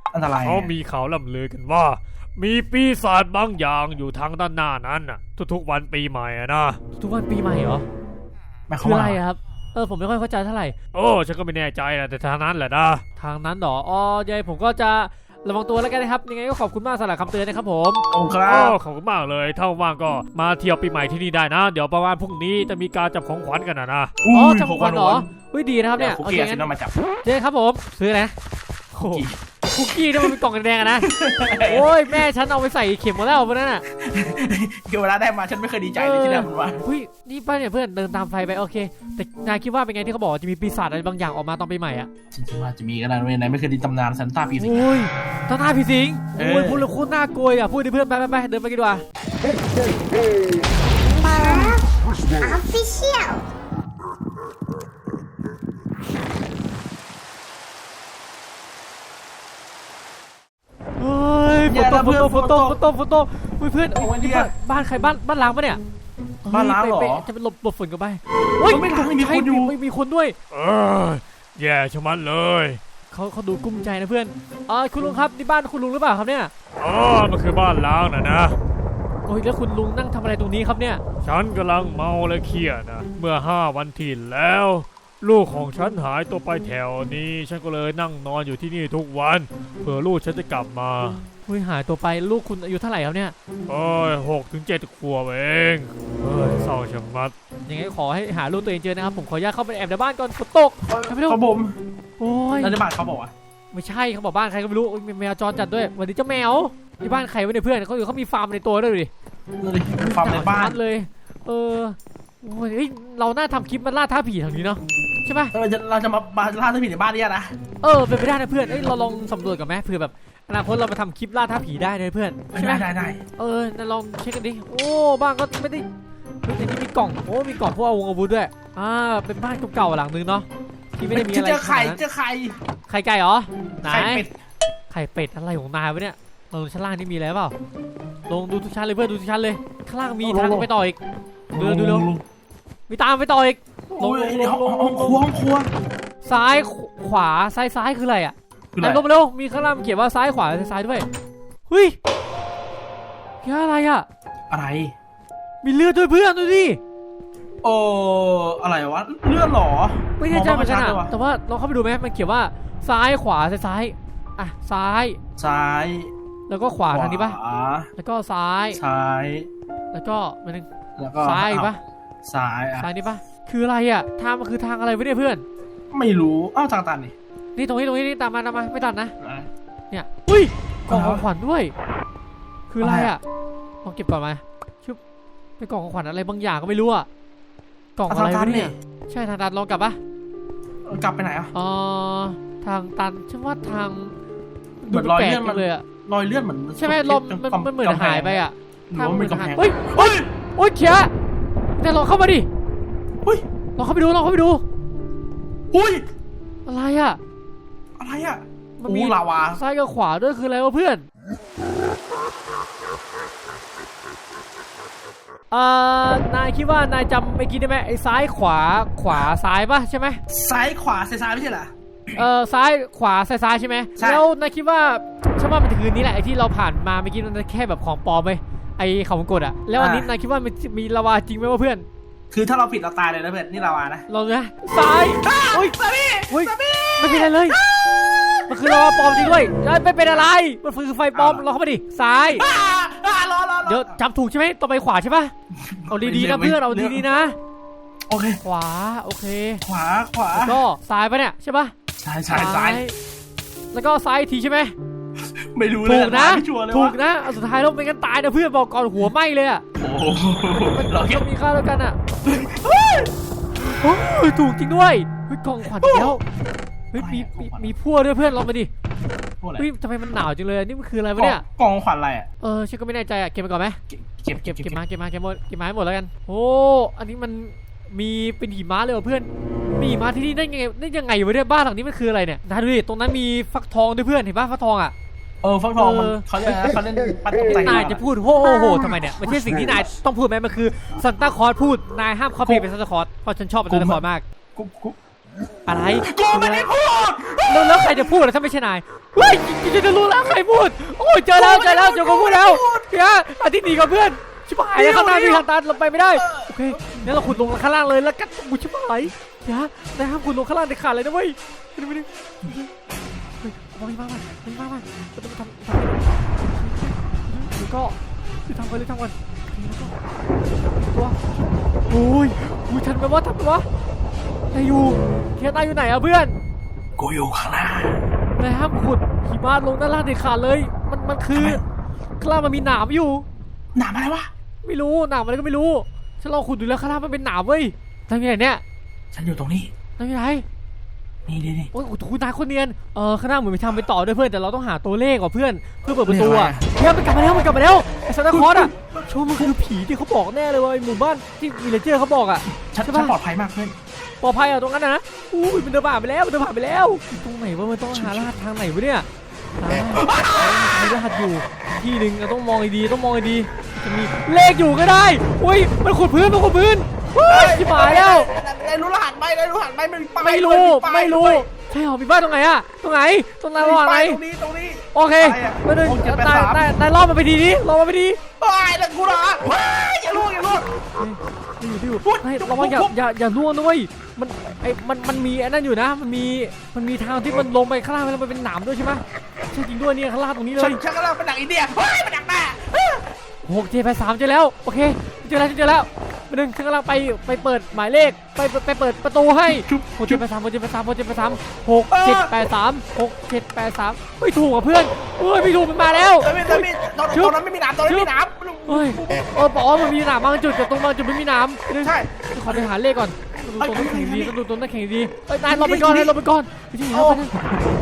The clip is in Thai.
อันตรายเขามีข่าวล่ำลือกันว่า มีปีศาจบางอย่างอยู่ทางด้านหน้านั้นน่ะ ทุกๆวันปีใหม่อะนะ ทุกวันปีใหม่เหรอหมายความคือว่าอะไรอะครับ เออผมไม่ค่อยเข้าใจเท่าไหร่ โอ้ฉันก็ไม่แน่ใจนะแต่ทางนั้นแหละนะทางนั้นเหรออ๋อยังไงผมก็จะระวังตัวแล้วกันนะครับยังไงก็ขอบคุณมากสำหรับคำเตือนนะครับผมโอ้ครัโอ้บขอบคุณมากเลยถ้าว่างก็มาเที่ยวปีใหม่ที่นี่ได้นะ เดี๋ยวประมาณพรุ่งนี้จะมีการจับของขวัญกันนะนะอ๋อจังหวัดเหรออุ้ยดีนะครับเนี่เนี่ยยคุกโอกี้เคอาซิงั้นโนมาจับเจ๊ครับผมซื้ออะไรนะโอ้โห คุกกี้คุกกี้นี่มันเป็นกล่องแดงๆอะนะ โอ้ยแม่ฉันเอาไปใส่เข็มหมดแล้ววันนั้นอะคือเวลาได้มาฉันไม่เคยดีใจเลยที่ได้มันมาเฮ้ยนี่ป้าเนี่ยเพื่อนเดินตามไฟไปโอเค แต่นายคิดว่าเป็นไงที่เขาบอกว่าจะมีปีศาจอะไรบางอย่างออกมาตอนปีใหม่อะฉันคิดว่าจะมีก็ได้เว้ยไหนไม่เคยไดีตำนานซันต้าปีสิง โอ้ยต้นหน้าผีสิงเออโอ้ยพูดแล้วโคตรน่ากลัวอะพูดดิเพื่อนไปไปไปเดินไปกันดีกว่า Official. ยฝนตกฝนตกฝนตกฝนตกฝนตกเฮ้ยเพื่อนโอ้ยนี่เนี่ยบ้านบ้านใครบ้านบ้านล้างปะเนี่ยบ้านล้างเหรอเฮ้ยไปไปจะไปหลบหลบฝนกันไปเฮ้ยเฮ้ยไม่ล้างไม่มีคนอยู่ไม่มีคนด้วย เออแย่ชะมัดเลยเขาเขาดูกุ้มใจนะเพื่อนเออคุณลุงครับนี่บ้านคุณลุงหรือเปล่าครับเนี่ยอ๋อมันคือบ้านล้างนะนะโอ้ยแล้วคุณลุงนั่งทำอะไรตรงนี้ครับเนี่ย ฉันกำลังเมาและเครียดนะเมื่อห้าวันที่แล้ว ลูกของฉันหายตัวไปแถวนี้ ฉันก็เลยนั่งนอนอยู่ที่นี่ทุกวันเผื่อลูกฉันจะกลับมา เฮ้ยหายตัวไปลูกคุณอายุเท่าไหร่ครับเนี่ยโอ้ยหกถึงเจ็ดขวบเองเฮ้ยเศร้าชะมัดยังไงก็ขอให้หาลูกตัวเองเจอนะครับผมขออนุญาตเข้าไปแอบในบ้านก่อนฝนตกไม่รู้เขาผมโอ้ยแล้วในบ้านเขาบอกว่าไม่ใช่เขาบอกบ้านใครก็ไม่รู้โอ้ยมีแมวจรจัดด้วยวันนี้เจ้าแมวที่บ้านใครวะเนี่ยเพื่อนเขาอยู่เขามีฟาร์มในตัวด้วยดูดิฟาร์มในบ้านชัดเลย เออโอ้ยเฮ้ยเราน่าทำคลิปมันล่าท้าผีทางนี้เนาะใช่ปะเออจะเราจะมาบาล่าท้าผีในบ้านเนี่ยนะเออเป็นไปได้นะเพื่อนเอ้ยเราลองสำรวจกันไหมเผื่อแบบ อนาคตเรามาทำคลิปล่าท้าผีได้เลยเพื่อนใช่ไหมได้ได้ได้เออนั่นลองเช็คกันดิโอ้บ้านก็ไม่ได้เฮ้ยแต่นี่มีกล่องโอ้มีกล่องพวกอาวุธอาวุธด้วยอ่าเป็นบ้านเก่าๆหลังนึงเนาะที่ไม่ได้มีอะไรเจอไข่ขนาดนั้นเจอไข่ไข่ไก่เหรอไหน ไข่เป็ดไข่เป็ดอะไรของนายวะเนี่ยลงชั้นล่างนี่มีอะไรเปล่า ลงดูทุกชั้นเลยเพื่อนดูทุกชั้นเลย ข้างล่างมีทางไปต่ออีก ดูดูดูมีตามไปต่ออีกลลงงลลงงลลงงลห้งองครัวห้องครัวซ้ายขวาซ้ายซ้ายคืออะไรอะ คือไหนอะไรลงมาเร็วมีข้างล่างเขียนว่าซ้ายขวาซ้ายด้วยเฮ้ยแค่อะไรอะ อะไร มีเลือดด้วยเพื่อนดูดิโอ้อะไรวะ เลือดหรอไม่แน่ใจเหมือนกันมงอะไชัดลยวะแต่ว่าลองเข้าไปดูไหมมันเขียนว่าซ้ายขวาซ้ายซ้ายอะซ้ายซ้ายแล้วก็ขวาทางนี้ปะขวาแล้วก็ซ้ายซ้ายแล้วก็มันนึงแล้วก็ซ้ายอีกปะซ้ายอะซ้ายนี่ปะคืออะไรอะทางมันคือทางอะไรวะเนี่ยเพื่อน ไม่รู้อ้าวทางตันนี่ นี่ตรงนี้ตรงนี้นี่ตามมาตามมาไม่ตัดนะ อะ เนี่ย อุ้ยกล่องอะไรขวะองขวัญด้วย คืออะไรอะไรอะอะลองเก็บก่อนมาชุบเป็นกล่องของขวัญอะไรบางอย่างก็ไม่รู้อะกล่องอะอะไรทางตัวะนเนี่นี่ย ใช่ทางตันลองกลับปะกลับไปไหนอะ เออทางตันฉันว่าทางเหมือนรอยแปลเลื่กอนๆมัน เลยอะรอยเลื่อนเหมือนใช่ไหมลมมันมันมันเหมือนหายไปอะหรือว่ามันเป็นกำแพงเฮ้ยเฮ้ยโอ้ยเขียแต่ลองเข้ามาดิเฮ้ยลองเข้าไปดูลองเข้าไปดู อุ้ยอะไรอะ อะไรอะ มันมีโอ้ลาวา ซ้ายกับขวาด้วยคืออะไรวะเพื่อนเอ่อนายคิดว่านายจำเมื่อกี้ได้ไหมไอ้ซ้ายขวาขวาซ้ายปะใช่ไหมซ้ายขวาซ้ายซ้ายไม่ใช่เหรอ เออซ้ายขวาซ้ายซ้ายใช่ไหมใช่ แล้วนายคิดว่าฉันว่ามันคือนี้แหละไอ้ที่เราผ่านมาเมื่อกี้มันแค่แบบของปลอมไปไอ้เขาวงกดอะแล้วอันนี้นายคิดว่ามันมีลาวาจริงไหมวะเพื่อนคือถ้าเราผิดเราตายเลยนะเพื่อนนี่ลาวานะลองดูนะซ้าย โอ้ยสามีเฮ้ยไม่เป็นไรเลย มันคือลาวาปลอมจริงด้วยเอ้ยไม่เป็นอะไร มันคือไฟปลอมเราเข้ามาดิ ซ้าย อ่าอ่ารอรอรอ เดี๋ยวจำถูกใช่ไหมต่อไปขวาใช่ปะเอาดีๆนะเพื่อนเอาดีๆนะ โอเค ขวา โอเค ขวา ขวาแล้วก็ซ้ายปะเนี่ยใช่ปะซ้ายซ้ายซ้ายแล้วก็ซ้ายอีกทีใช่ไหมไม่รู้เลยถูกนะ ไม่ชัวร์เลยถูวะกนะเอาสุดท้ายแล้วเป็นกันตายนะเพื่อนบอกก่อนหัวไหม้เลยอะ โอ้โหเราแค่ ต้องมีค่าแล้วกันอะโอ้ยถูกจริงด้วยเฮ้ยกองขวัญอีกแล้ว เฮ้ยมีมีมีพั่วด้วยเพื่อนลองมาดิพวกอะไรเฮ้ยทำไมมันหนาวจังเลยอะนี่มันคืออะไรวะเนี่ยกองขวัญอะไรอะเออฉันก็ไม่แน่ใจอะเก็บไปก่อนไหมเก็บเก็เก็บบเก็บมาเก็บมาเก็บหมดเก็บมาให้หมดแล้วกันโอ้อันนี้มันมีเป็นหิมะเลยว่ะเพื่อนมีหิมะที่นี่ได้ยังไงได้ยังไงวะเนี่ยบ้านหลังนี้มันคืออะไรเนี่ยนะดูดิตรงนั้นมีฟักทองด้วยเพื่อนเห็นป่ะฟักทองอะเออฟักทองมันเออเขาเรียกอะไรนะเขาเล่นปัดตกแต่งนายจะพูดโหโหโหทำไมเนี่ยไม่ใช่สิ่งที่นายต้องพูดไหมมันคือซันต้าคลอสพูดนายห้ามคอสเพลย์เป็นซันต้าคลอสเพราะฉันชอบซันต้าคลอสมากกุ๊บกุ๊บ อะไรกูไม่ได้พูดแล้วแล้วใครจะพูดล่ะถ้าไม่ใช่นายเฮ้ยจะจะรู้แล้วใครพูด โอ้ยเจอแล้วเจอแล้วเจอคนพูดแล้วเพี่ยอาทิตย์หนีกับเพื่อนชิบหายแล้วข้างหน้ามีทางตันลงไปไม่ได้โอเคงั้นเราขุดลงข้างล่างเลยแล้วกันกูชิบหายเดี๋ยวนายห้ามขุดลงข้างล่างเด็ดขาดเลยนะเว้ยไปดูไปดูเฮ้ยมาไม่มามาไม่มามาเราต้องทำทำแล้วก็ทำไปเลยทำกันตัวโอ้ยอุ้ยทันไหมวะทันไหมวะ นายอยู่เคียร์นายอยู่ไหนอะเพื่อน กูอยู่ข้างหน้านายห้ามขุดหิมะลงด้านล่างเด็ดขาดเลย มันมันคือข้างล่างมันมีหนามอยู่ หนามอะไรวะ ไม่รู้หนามอะไรก็ไม่รู้ ฉันลองขุดดูแล้วข้างล่างมันเป็นหนามเว้ยทำยังไงเนี่ย ฉันอยู่ตรงนี้ทำยังไงนี่นี่นี่โอ้ยคุณนายคนเนียน เออข้างหน้าเหมือนมีทางไปต่อด้วยเพื่อน แต่เราต้องหาตัวเลขว่ะเพื่อน เพื่อเปิดประตูอะเลขอะไรอะเฮ้ยมันกลับมาแล้วมันกลับมาแล้วไอ้ซานตาคลอสอะโชว์มันคือผีที่เขาบอกแน่เลยว่าไอ้หมู่บ้านที่มีเลเจอร์เขาบอกอะฉันใช่ฉัปะนปลอดภัยมากเพื่อน ปลอดภัยอะตรงนั้นนะอุ้ยมันเดินผ่านไปแล้วมันเดินผ่านไปแล้วตรงไหนวะมันต้องหารหัสทางไหนวะเนี่ยอ่ามีรหัสอยู่ที่หนึ่งเราต้องมองให้ดีต้องมองให้ดีจะมีเลขอยู่ก็ได้อุ้ยมันขุดพื้นมันขุดพื้นเฮ้ยชิบหายแล้วไอ้รู้รหัสไหมไอ้รู้รหัสไหมมันมีป้ายไม่รู้ด้วยป้ายไม่รู้ด้วย ใช่เหรอมีบ้านตรงไหนอะตรงไหนตรงไหนมีระหว่างไหนป้ายตรงนี้ตรงนี้โอเคไปอะไปเลยหกเจ็ดแปดนายสามนายนายล่อมันไปดีดิล่อมันไปดีไอ้ยแล้วกูเหรอว้ายอย่าล่วงอย่าล่วงนี่อยู่ที่อยู่พูดนายจุ๊บระวังอย่าจุ๊บอย่าอย่าล่วงนะเว้ยมันไอ้มันมันมีไอ้นั่นอยู่นะ มันมีมันมีทางที่มันลงไปข้างล่างแล้วมันเป็นหนามด้วยใช่ไหมใช่จริงด้วยเนี่ยข้างล่างตรงนี้เลฉันยฉันกำลังเป็นหนังอินเดียว้ายเป็นหนังแม่หกเจ็ดแปดสามเจอแล้วโอเคเจอแล้วเจอแล้วมา หนึ่งกำลังไปไปเปิดหมายเลขไปไปเปิดประตูให้โหเจ็ดแปดสามโหเจ็ดแปดสามโหเจ็ดแปดสามหกเจ็ดแปดสามหกเจ็ดแปดสามไม่ถูกอะเพื่อนเอ้ยไม่ถูกมันมาแล้วตอนนั้นตอนนั้นไม่มีน้ำตอนนั้นไม่มีน้ำเฮ้ยเออปอมันมีน้ำบางจุดแต่ตรงบางจุดไม่มีน้ำใช่ขอไปหาเลขก่อนดูตรงนั้นแข่งดีดูตรงนั้นแข่งดีเอ้ยนายรงไปก่อนนายรงไปก่อนไม่ใช่เล้ว